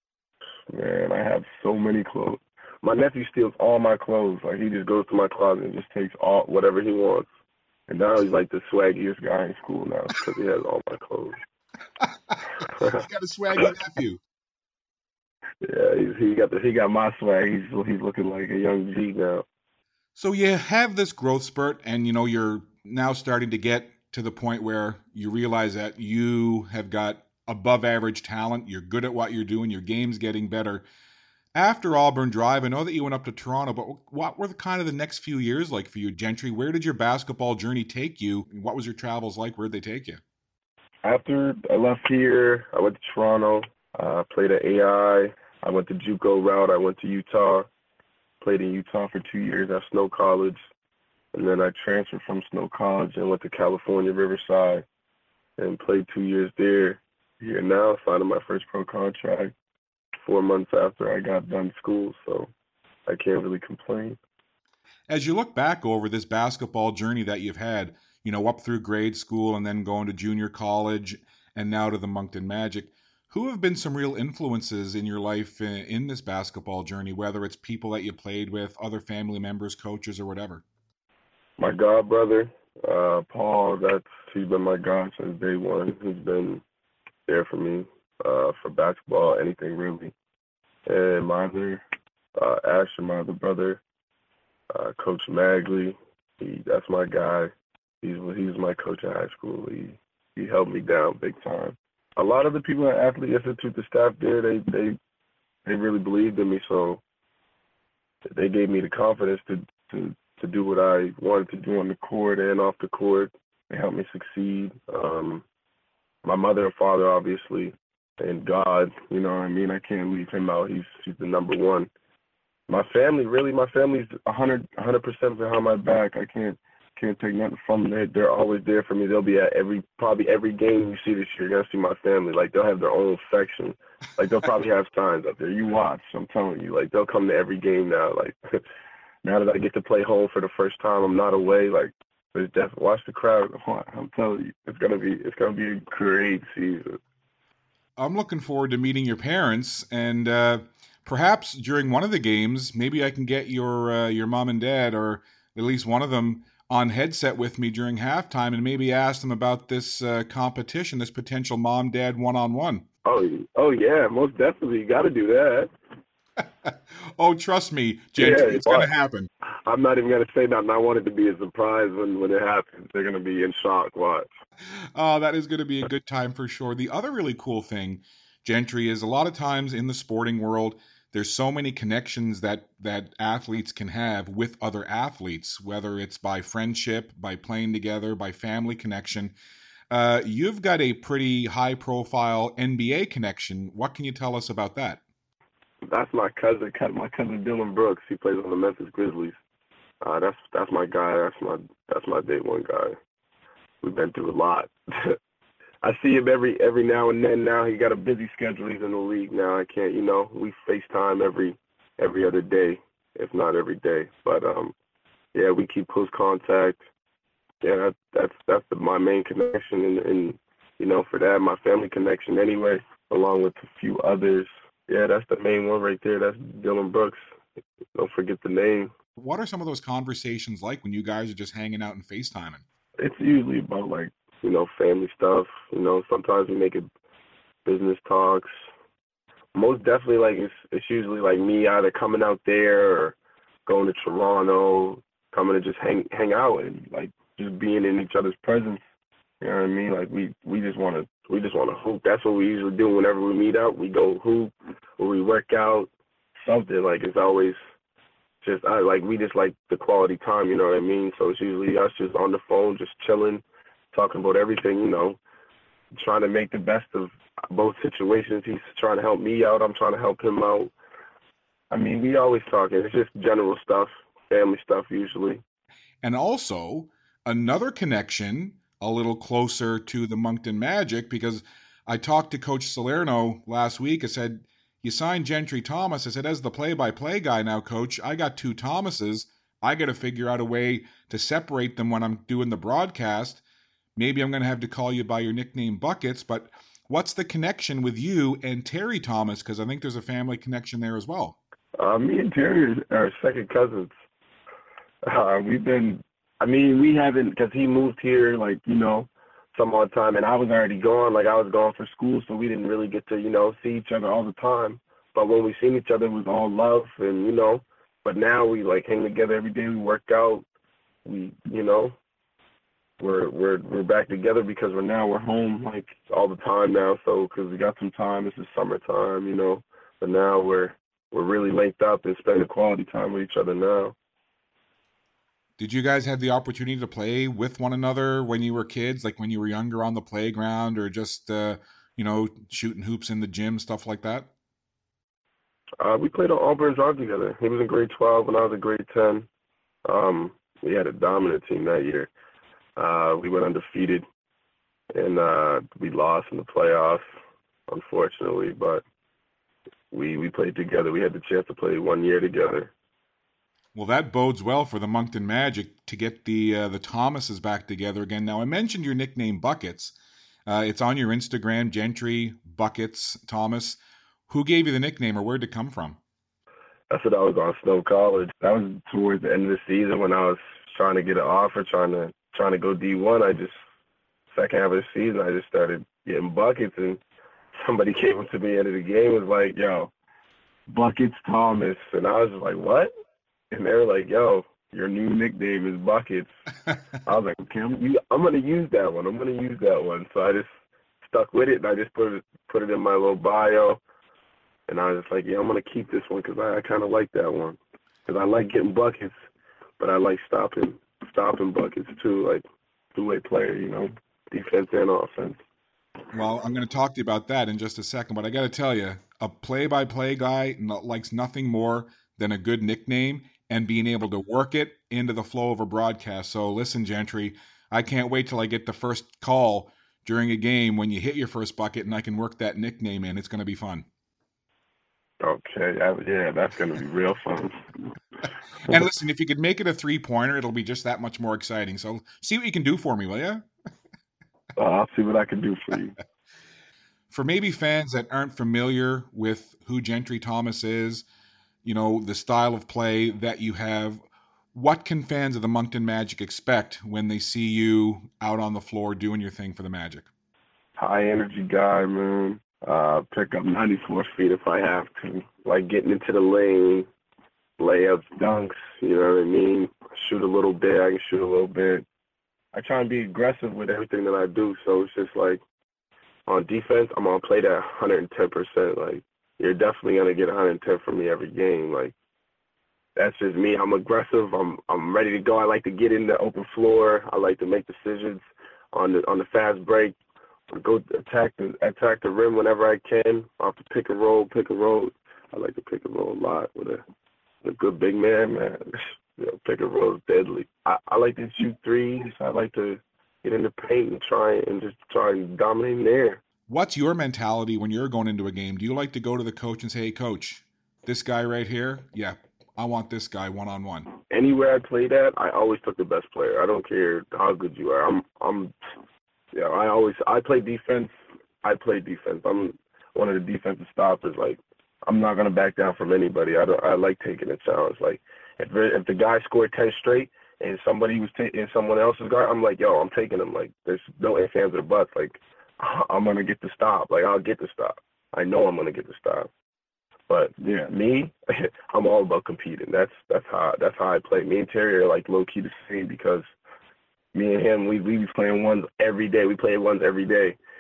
Man, I have so many clothes. My nephew steals all my clothes. Like he just goes to my closet and just takes all whatever he wants. And now he's like the swaggiest guy in school now because he has all my clothes. he's got a swaggy nephew. Yeah, he's, he got the he got my swag. He's he's looking like a young G now. So you have this growth spurt, and you know you're now starting to get to the point where you realize that you have got above average talent. You're good at what you're doing. Your game's getting better. After Auburn Drive, I know that you went up to Toronto, but what were the kind of the next few years like for you, Gentry? Where did your basketball journey take you? What was your travels like? Where'd they take you? After I left here, I went to Toronto, uh, played at AI. I went the JUCO route. I went to Utah, played in Utah for two years at Snow College, and then I transferred from Snow College and went to California Riverside and played two years there here now, signing my first pro contract four months after I got done school, so I can't really complain. As you look back over this basketball journey that you've had, you know, up through grade school and then going to junior college and now to the Moncton Magic. Who have been some real influences in your life in, in this basketball journey, whether it's people that you played with, other family members, coaches, or whatever? My god brother, uh, Paul, that's he's been my god since day one. He's been there for me uh, for basketball, anything really. And my other uh, Asher, my other brother, uh, Coach Magley, he that's my guy. He's he was my coach in high school. He he held me down big time. A lot of the people at Athlete Institute, the staff there, they they they really believed in me, so they gave me the confidence to to to do what I wanted to do on the court and off the court. They helped me succeed. Um, my mother and father, obviously, and God, you know what I mean? I can't leave him out. He's he's the number one. My family, really, my family's a hundred hundred percent behind my back. I can't can't take nothing from them. They're always there for me. They'll be at every probably every game you see this year. You're gonna see my family. Like they'll have their own section. Like they'll probably have signs up there. You watch. I'm telling you. Like they'll come to every game now. Like now that I get to play home for the first time, I'm not away. Like there's definitely watch the crowd. I'm telling you, it's gonna be it's gonna be a great season. I'm looking forward to meeting your parents, and uh, perhaps during one of the games, maybe I can get your uh, your mom and dad, or at least one of them, on headset with me during halftime, and maybe ask them about this uh, competition, this potential mom dad one on one. Oh, oh yeah, most definitely. You got to do that. oh, trust me, Gent, yeah, it's going to happen. I'm not even going to say nothing. I want it to be a surprise when, when it happens. They're going to be in shock. Watch. Oh, that is going to be a good time for sure. The other really cool thing, Gentry, is a lot of times in the sporting world, there's so many connections that that athletes can have with other athletes, whether it's by friendship, by playing together, by family connection. Uh, you've got a pretty high profile NBA connection. What can you tell us about that? That's my cousin, my cousin Dillon Brooks. He plays on the Memphis Grizzlies. Uh, that's that's my guy. That's my that's my day one guy. We've been through a lot. I see him every every now and then. Now he got a busy schedule. He's in the league now. I can't, you know, we FaceTime every every other day, if not every day. But um, yeah, we keep close contact. Yeah, that, that's that's the, my main connection, and, and you know, for that, my family connection anyway, along with a few others. Yeah, that's the main one right there. That's Dillon Brooks. Don't forget the name. What are some of those conversations like when you guys are just hanging out and FaceTiming? It's usually about like, you know, family stuff. You know, sometimes we make it business talks. Most definitely like it's it's usually like me either coming out there or going to Toronto, coming to just hang hang out and like just being in each other's presence. You know what I mean? Like we we just want to we just want to hoop. That's what we usually do whenever we meet up. We go hoop or we work out. Something like it's always just I like we just like the quality time. You know what I mean? So it's usually us just on the phone, just chilling, talking about everything. You know, trying to make the best of both situations. He's trying to help me out. I'm trying to help him out. I mean, we always talking. It's just general stuff, family stuff usually. And also another connection a little closer to the Moncton Magic because I talked to Coach Salerno last week. I said, You signed Gentry Thomas. I said, As the play by play guy now, coach, I got two Thomases. I got to figure out a way to separate them when I'm doing the broadcast. Maybe I'm going to have to call you by your nickname Buckets, but what's the connection with you and Terry Thomas? Because I think there's a family connection there as well. Uh, me and Terry are second cousins. Uh, we've been I mean, we haven't because he moved here like you know some odd time, and I was already gone. Like I was gone for school, so we didn't really get to you know see each other all the time. But when we seen each other, it was all love, and you know. But now we like hang together every day. We work out. We you know we're we're we're back together because we're now we're home like all the time now. So because we got some time, this is summertime, you know. But now we're we're really linked up and spending quality time with each other now. Did you guys have the opportunity to play with one another when you were kids, like when you were younger on the playground, or just uh, you know shooting hoops in the gym, stuff like that? Uh, we played on Auburn Drive together. He was in grade 12 when I was in grade 10. Um, we had a dominant team that year. Uh, we went undefeated, and uh, we lost in the playoffs, unfortunately. But we we played together. We had the chance to play one year together. Well, that bodes well for the Moncton Magic to get the uh, the Thomases back together again. Now, I mentioned your nickname Buckets. Uh, it's on your Instagram, Gentry Buckets Thomas. Who gave you the nickname, or where did it come from? I said I was on Snow College. That was towards the end of the season when I was trying to get an offer, trying to trying to go D1. I just second half of the season, I just started getting buckets, and somebody came up to me at the end of the game was like, "Yo, buckets Thomas," and I was like, "What?" And they were like, "Yo, your new nickname is Buckets." I was like, "Okay, I'm, I'm gonna use that one. I'm gonna use that one." So I just stuck with it, and I just put it put it in my little bio. And I was just like, yeah, I'm gonna keep this one because I, I kind of like that one because I like getting buckets, but I like stopping stopping buckets too, like two way player, you know, defense and offense. Well, I'm going to talk to you about that in just a second, but I got to tell you, a play by play guy likes nothing more than a good nickname and being able to work it into the flow of a broadcast. So listen, Gentry, I can't wait till I get the first call during a game when you hit your first bucket and I can work that nickname in. It's going to be fun. Okay, yeah, that's going to be real fun. and listen, if you could make it a three pointer, it'll be just that much more exciting. So see what you can do for me, will you? uh, I'll see what I can do for you. for maybe fans that aren't familiar with who Gentry Thomas is, you know, the style of play that you have, what can fans of the Moncton Magic expect when they see you out on the floor doing your thing for the Magic? High energy guy, man uh, pick up 94 feet if I have to. Like getting into the lane, layups, dunks, you know what I mean? Shoot a little bit, I can shoot a little bit. I try and be aggressive with everything that I do, so it's just like on defense, I'm gonna play that 110%. Like you're definitely gonna get 110 from me every game. Like that's just me. I'm aggressive. I'm I'm ready to go. I like to get in the open floor. I like to make decisions on the on the fast break go attack the attack the rim whenever I can off the pick and roll, pick and roll. I like to pick and roll a lot with a a good big man, man. you know, pick and roll is deadly. I, I like to shoot threes. I like to get in the paint and try and just try and dominate in there. What's your mentality when you're going into a game? Do you like to go to the coach and say, "Hey, coach, this guy right here, yeah, I want this guy one on one." Anywhere I played at, I always took the best player. I don't care how good you are. I'm I'm yeah, I always I play defense. I play defense. I'm one of the defensive stoppers. Like I'm not gonna back down from anybody. I don't. I like taking a challenge. Like if if the guy scored ten straight and somebody was taking someone else's guard, I'm like, yo, I'm taking him. Like there's no ifs ands or buts. Like I'm gonna get the stop. Like I'll get the stop. I know I'm gonna get the stop. But yeah, me, I'm all about competing. That's that's how that's how I play. Me and Terry are like low key the same because me and him, we we be playing ones every day. We play ones every day,